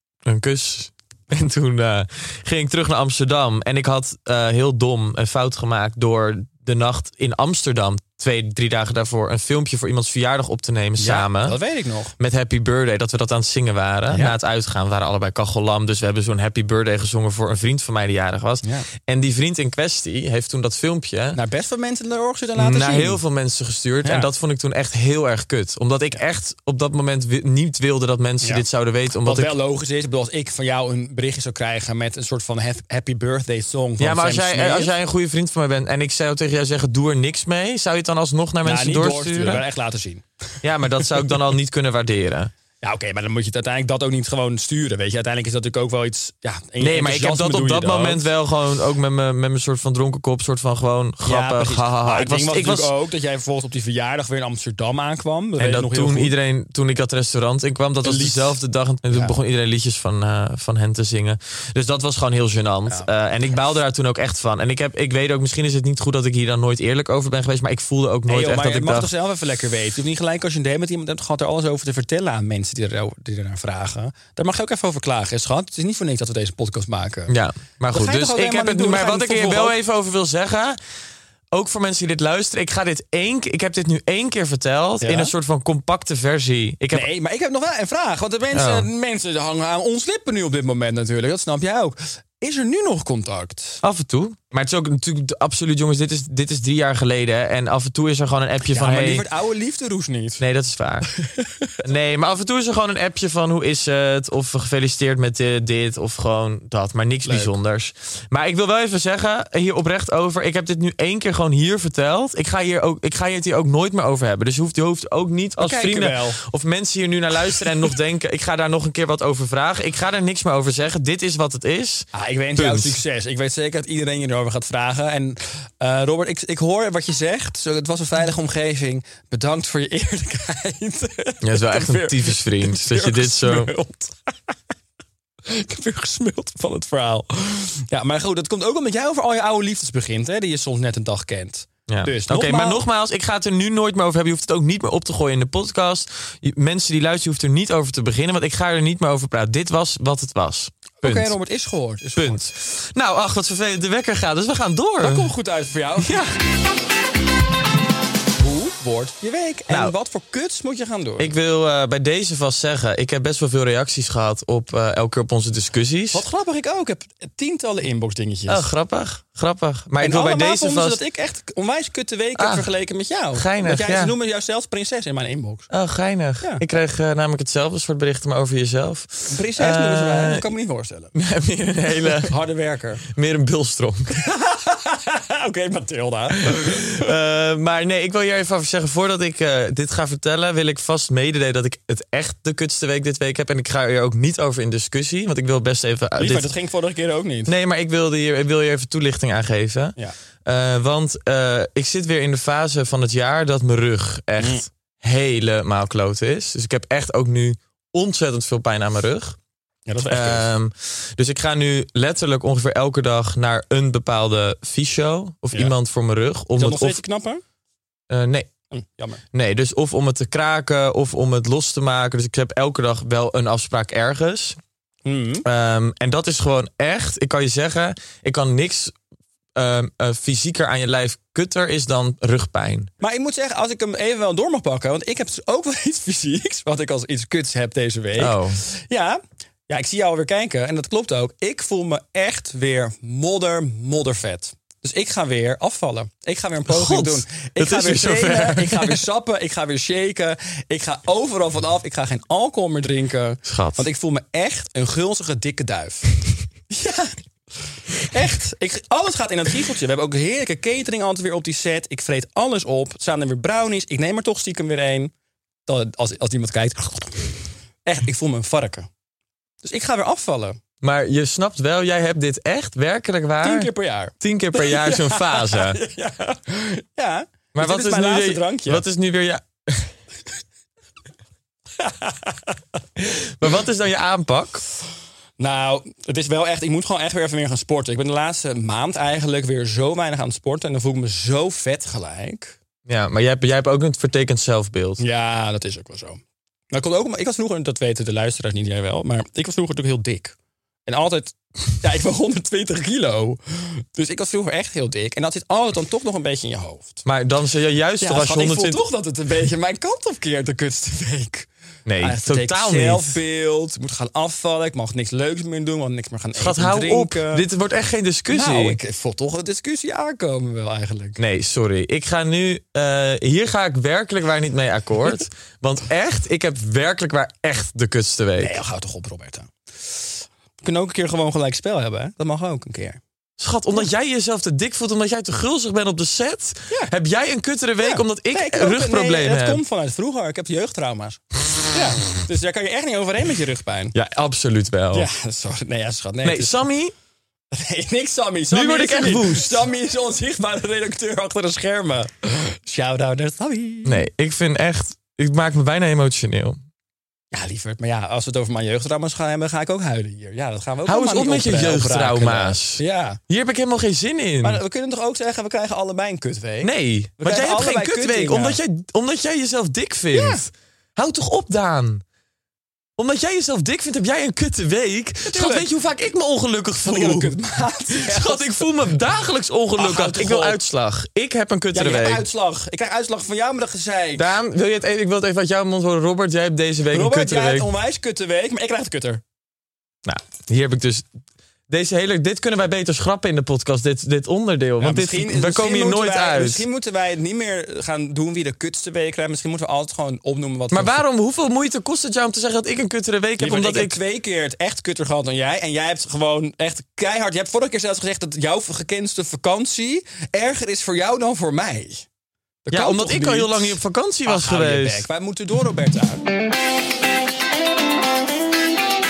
een kus. En toen eh, ging ik terug naar Amsterdam. En ik had eh, heel dom een fout gemaakt door de nacht in Amsterdam, twee, drie dagen daarvoor, een filmpje voor iemands verjaardag op te nemen samen. Dat weet ik nog. met Happy Birthday, dat we dat aan het zingen waren. Na het uitgaan we waren allebei kachellam. Dus we hebben zo'n Happy Birthday gezongen voor een vriend van mij die jarig was. Ja. En die vriend in kwestie heeft toen dat filmpje Naar best veel mensen in de org zitten naar laten zien. heel veel mensen gestuurd. Ja. En dat vond ik toen echt heel erg kut. Omdat ik echt op dat moment wi- niet wilde dat mensen Ja. dit zouden weten. Omdat Wat ik... wel logisch is, ik bedoel, als ik van jou een berichtje zou krijgen met een soort van hap- happy birthday song van Ja, maar als Sam jij, Smith. Nou, als jij een goede vriend van mij bent en ik zou tegen jou zeggen: doe er niks mee, zou je het dan alsnog naar Nou, mensen niet doorsturen? maar echt laten zien. Ja, maar dat zou ik dan al niet kunnen waarderen. Ja, oké, maar dan moet je het uiteindelijk dat ook niet gewoon sturen, weet je. Uiteindelijk is dat natuurlijk ook wel iets... Ja, in je Nee, maar ik heb enthousiasme dat doe op je dat moment wel gewoon ook met mijn met mijn soort van dronken kop, soort van gewoon Ja, grappig. precies. hahaha. Maar Ik het was, ding was ik was natuurlijk ook dat jij vervolgens op die verjaardag weer in Amsterdam aankwam. Dat weet en ik dat nog heel toen goed. iedereen, toen ik dat restaurant in kwam, dat was Een lied. dezelfde dag en toen Ja. begon iedereen liedjes van, eh, van hen te zingen. Dus dat was gewoon heel gênant. Eh, en ik baalde daar toen ook echt van. En ik heb, ik weet ook, misschien is het niet goed dat ik hier dan nooit eerlijk over ben geweest, maar ik voelde ook nooit Nee, joh, echt maar dat je ik mag dacht. toch zelf even lekker weten. Je hoeft niet gelijk als je een date met iemand hebt gehad... er alles over te vertellen aan mensen die, er, die ernaar vragen. Daar mag je ook even over klagen, hè, schat. Het is niet voor niks dat we deze podcast maken. Ja, maar ga goed. je Dus toch ook ik helemaal heb het niet nu. doen? Maar Dan ga je wat ik hier wel vervolgens even over wil zeggen. Ook voor mensen die dit luisteren. Ik ga dit één keer- Ik heb dit nu één keer verteld. Ja? In een soort van compacte versie. Ik heb Nee, maar ik heb nog wel een vraag. Want de mensen, Oh. de mensen hangen aan ons lippen nu op dit moment natuurlijk. Dat snap jij ook. Is er nu nog contact? Af en toe. Maar het is ook natuurlijk de- absoluut, jongens, dit is, dit is drie jaar geleden. hè. En af en toe is er gewoon een appje van. ja, maar hey, die wordt oude liefde roes niet. Nee, dat is waar. nee, maar af en toe is er gewoon een appje van hoe is het? Of gefeliciteerd met eh, dit of gewoon dat. Maar niks bijzonders. Maar ik wil wel even zeggen, hier oprecht over. Ik heb dit nu één keer gewoon hier verteld. Ik ga, hier ook, ik ga het hier ook nooit meer over hebben. Dus je hoeft, je hoeft ook niet als kijken vrienden wel. of mensen hier nu naar luisteren en nog denken... ik ga daar nog een keer wat over vragen. Ik ga daar niks meer over zeggen. Dit is wat het is. Ah, ik wens Punt. jou succes. Ik weet zeker dat iedereen je erover gaat vragen. En eh, Robert, ik, ik hoor wat je zegt. Zo, Het was een veilige omgeving. Bedankt voor je eerlijkheid. Ja, het is wel echt een tyfusvriend. Dat je dit zo... Gesmuld. ik heb weer gesmuld van het verhaal. Ja, maar goed, dat komt ook omdat jij over al je oude liefdes begint, hè, die je soms net een dag kent. Ja. Dus Oké, maar nogmaals, ik ga het er nu nooit meer over hebben. Je hoeft het ook niet meer op te gooien in de podcast. Je- mensen die luisteren, je hoeft er niet over te beginnen, want ik ga er niet meer over praten. Dit was wat het was. Punt. Oké, Robert, is gehoord. Is gehoord. Punt. Nou, ach, wat vervelend. De wekker gaat, dus we gaan door. Dat komt goed uit voor jou. Ja. Hoe wordt je week? En Nou. wat voor kuts moet je gaan doen? Ik wil eh, bij deze vast zeggen, ik heb best wel veel reacties gehad op eh, elke keer op onze discussies. Wat grappig, ik ook. Ik heb tientallen inbox dingetjes. Oh, grappig, grappig. Maar en ik wil bij allemaal deze vonden ze vast... dat ik echt onwijs kutte week Ah, heb vergeleken met jou. geinig, Want jij, ja. Ze noemen jou zelfs prinses in mijn inbox. Oh, geinig. Ja. Ik kreeg eh, namelijk hetzelfde soort berichten, maar over jezelf. Een Prinses noemen ze mij, Eh, dat kan ik me niet voorstellen. meer een hele... Harde werker. Meer een bulstronk. Ah, Oké, Mathilda. Eh, maar nee, ik wil hier even over zeggen. Voordat ik eh, dit ga vertellen, wil ik vast mededelen dat ik het echt de kutste week dit week heb. En ik ga er ook niet over in discussie. Want ik wil best even. eh, Liever, dit- dat ging vorige keer ook niet. Nee, maar ik, wilde hier, ik wil hier even toelichting aan geven. Ja. Eh, want eh, ik zit weer in de fase van het jaar dat mijn rug Mm. echt helemaal kloot is. Dus ik heb echt ook nu ontzettend veel pijn aan mijn rug. Ja, dat is wel echt kut. Ehm, dus ik ga nu letterlijk ongeveer elke dag naar een bepaalde fysio of Ja. iemand voor mijn rug. Om Is dat het nog of, steeds knappen? Hm, eh, nee. jammer. nee, dus of om het te kraken of om het los te maken. Dus ik heb elke dag wel een afspraak ergens. Hmm. Ehm, en dat is gewoon echt, ik kan je zeggen, ik kan niks ehm, eh, fysieker aan je lijf kutter is dan rugpijn. Maar ik moet zeggen, als ik hem even wel door mag pakken... want ik heb dus ook wel iets fysieks... wat ik als iets kuts heb deze week. Oh, Ja, ja, ik zie jou alweer kijken en dat klopt ook. Ik voel me echt weer modder, moddervet. Dus ik ga weer afvallen. Ik ga weer een poging God, doen. Ik het ga is weer weer zover. trainen, ik ga weer sappen, ik ga weer shaken. Ik ga overal vanaf, ik ga geen alcohol meer drinken. Schat. Want ik voel me echt een gulzige, dikke duif. ja, echt. Ik, alles gaat in dat giegeltje. We hebben ook heerlijke catering altijd weer op die set. Ik vreet alles op. Het staan er weer brownies. Ik neem er toch stiekem weer één. Dan- Als, als iemand kijkt. Echt, ik voel me een varken. Dus ik ga weer afvallen. maar je snapt wel, jij hebt dit echt werkelijk waar. Tien keer per jaar. tien keer per jaar zo'n fase. Ja. ja. Maar Dus dit wat is, mijn nu laatste weer, drankje? Wat is nu weer je. maar wat is dan je aanpak? Nou, het is wel echt. Ik moet gewoon echt weer even meer gaan sporten. Ik ben de laatste maand eigenlijk weer zo weinig aan het sporten. En dan voel ik me zo vet gelijk. Ja, maar jij hebt, jij hebt ook een vertekend zelfbeeld. Ja, dat is ook wel zo. Maar dat komt ook, om- ik was vroeger, dat weten de luisteraars niet, jij wel, maar ik was vroeger natuurlijk heel dik. En altijd, ja, ik ben 120 kilo. Dus ik was vroeger echt heel dik. En dat zit altijd dan toch nog een beetje in je hoofd. Maar dan zul je juist Ja, toch als je schat, ik 120... voel toch dat het een beetje mijn kant op keert de kutste week. Nee, Ah, het betekent totaal niet. Zelfbeeld, ik moet gaan afvallen, ik mag niks leuks meer doen, want niks meer gaan eten, Schat, hou drinken. op. Dit wordt echt geen discussie. Nou, ik voel toch een discussie aankomen wel eigenlijk. Nee, sorry. Ik ga nu... eh, hier ga ik werkelijk waar niet mee akkoord. Want echt, ik heb werkelijk waar echt de kutste week. Nee, hou toch op, Roberta. We kunnen ook een keer gewoon gelijk spel hebben, hè? Dat mag ook een keer. Schat, omdat jij jezelf te dik voelt, omdat jij te gulzig bent op de set... Ja. heb jij een kuttere week Ja. omdat ik Nee, een ook- rugprobleem nee, dat heb. komt vanuit vroeger. Ik heb jeugdtrauma's. ja, dus daar kan je echt niet overheen met je rugpijn. Ja, absoluut wel. Ja, sorry. Nee, ja, schat. Nee, het Oh. Nee, is- Sammy, nee, niks Sammy. Sammy word is ik er echt niet. woest. Sammy is de onzichtbare redacteur achter de schermen. Shout-out naar Sammy. Nee, ik vind echt. Ik maak me bijna emotioneel. Ja, lieverd. Maar ja, als we het over mijn jeugdtrauma's gaan hebben, ga ik ook huilen hier. Ja, dat gaan we ook Hou eens allemaal op niet met je opra- oprakelen. jeugdtrauma's. Ja. Hier heb ik helemaal geen zin in. Maar we kunnen toch ook zeggen, we krijgen allebei een kutweek? nee, want krijgen jij hebt geen allebei kutweek. kutdingen. Omdat jij, omdat jij jezelf dik vindt. Hou toch op, Daan. Omdat jij jezelf dik vindt, heb jij een kutte week. Schat, weet je hoe vaak ik me ongelukkig Ik heb een voel? kutmaat. Schat, ik voel me dagelijks Ach, ongelukkig. houd toch ik wil op. uitslag. Ik heb een Ja, kuttere ik heb week. uitslag. Ik krijg uitslag van jou met dat gezeik. Daan, wil je het even, ik wil het even uit jouw mond horen. Robert, jij hebt deze week een Robert, jij kuttere hebt week. een onwijs kutte week, maar ik krijg de kutter. Nou, hier heb ik dus. Deze hele, dit kunnen wij beter schrappen in de podcast, dit, dit onderdeel. Ja, want dit, misschien- we misschien komen hier moeten nooit wij- uit. Misschien moeten wij het niet meer gaan doen wie de kutste week krijgt. Misschien moeten we altijd gewoon opnoemen wat... Maar we- waarom, hoeveel moeite kost het jou om te zeggen dat ik een kuttere week heb? Lieverd, Omdat ik ik. heb twee keer het echt kutter gehad dan jij. En jij hebt gewoon echt keihard... Je hebt vorige keer zelfs gezegd dat jouw gekenste vakantie... erger is voor jou dan voor mij. Dat Ja, kan omdat toch ik al heel niet? lang niet op vakantie was Ach, hou je bek. geweest. Wij moeten door, Roberta.